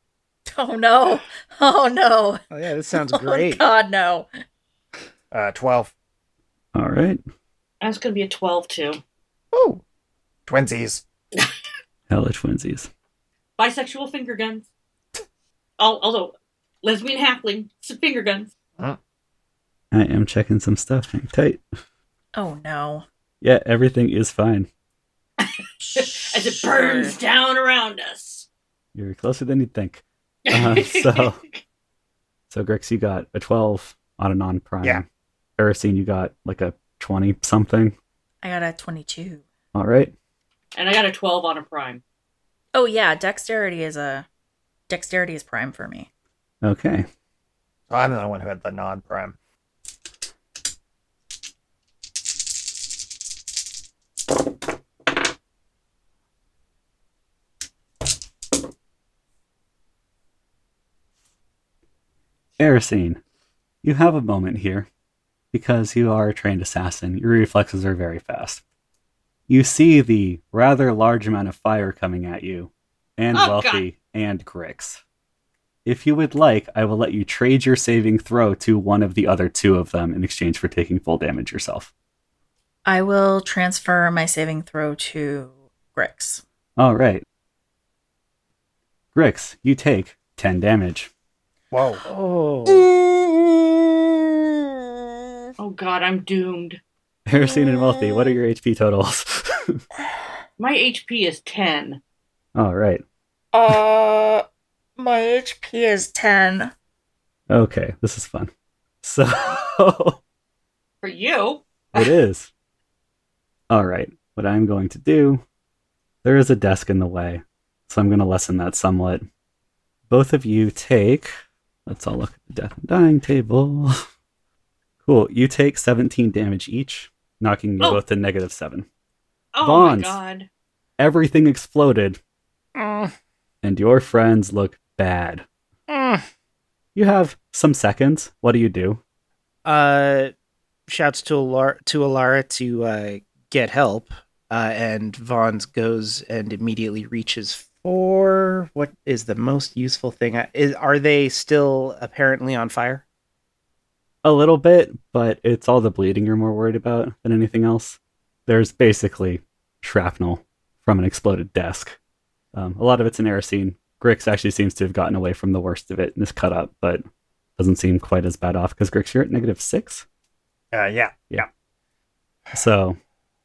Oh no. Oh no. Oh yeah, this sounds Oh, great. God no. Uh, twelve. All right. That's gonna be a twelve too. Oh, twinsies. Hella twinsies. Bisexual finger guns. Al- Although lesbian halfling, s- finger guns. I am checking some stuff. Hang tight. Oh no. Yeah, everything is fine. I as it Sure. burns down around us. You're closer than you'd think. Uh, so- So Grix, you got a twelve on a non-prime. Yeah. Erosine, you got like a twenty something. I got a 22. All right. and I got a 12 on a prime. Oh yeah, dexterity is a dexterity is prime for me. Okay. I'm the only one who had the non prime. Erosine, you have a moment here because you are a trained assassin. Your reflexes are very fast. You see the rather large amount of fire coming at you, and Oh, Wealthy and Grix. If you would like, I will let you trade your saving throw to one of the other two of them in exchange for taking full damage yourself. I will transfer my saving throw to Grix. All right. Grix, you take 10 damage. Whoa. Oh, Oh god, I'm doomed. Harrison and Wealthy, what are your HP totals? My HP is 10. All right. Uh my HP is 10. Okay, this is fun. So For you? it is. All right. What I'm going to do, there is a desk in the way, so I'm going to lessen that somewhat. Both of you take. Let's all look at the death and dying table. Cool. You take 17 damage each, knocking you Oh. both to negative seven. Oh Bonds. my god. Everything exploded, Mm, and your friends look bad. mm. You have some seconds. What do you do? uh, shouts to Alara to Alara to uh, get help, uh, and Vons goes and immediately reaches for what is the most useful thing. I, is, are they still apparently on fire? A little bit, but it's all the bleeding you're more worried about than anything else. There's basically shrapnel from an exploded desk. Um, a lot of it's in Erosine. Grix actually seems to have gotten away from the worst of it and is cut up, but doesn't seem quite as bad off because Grix, you're at negative six. Uh, yeah. So,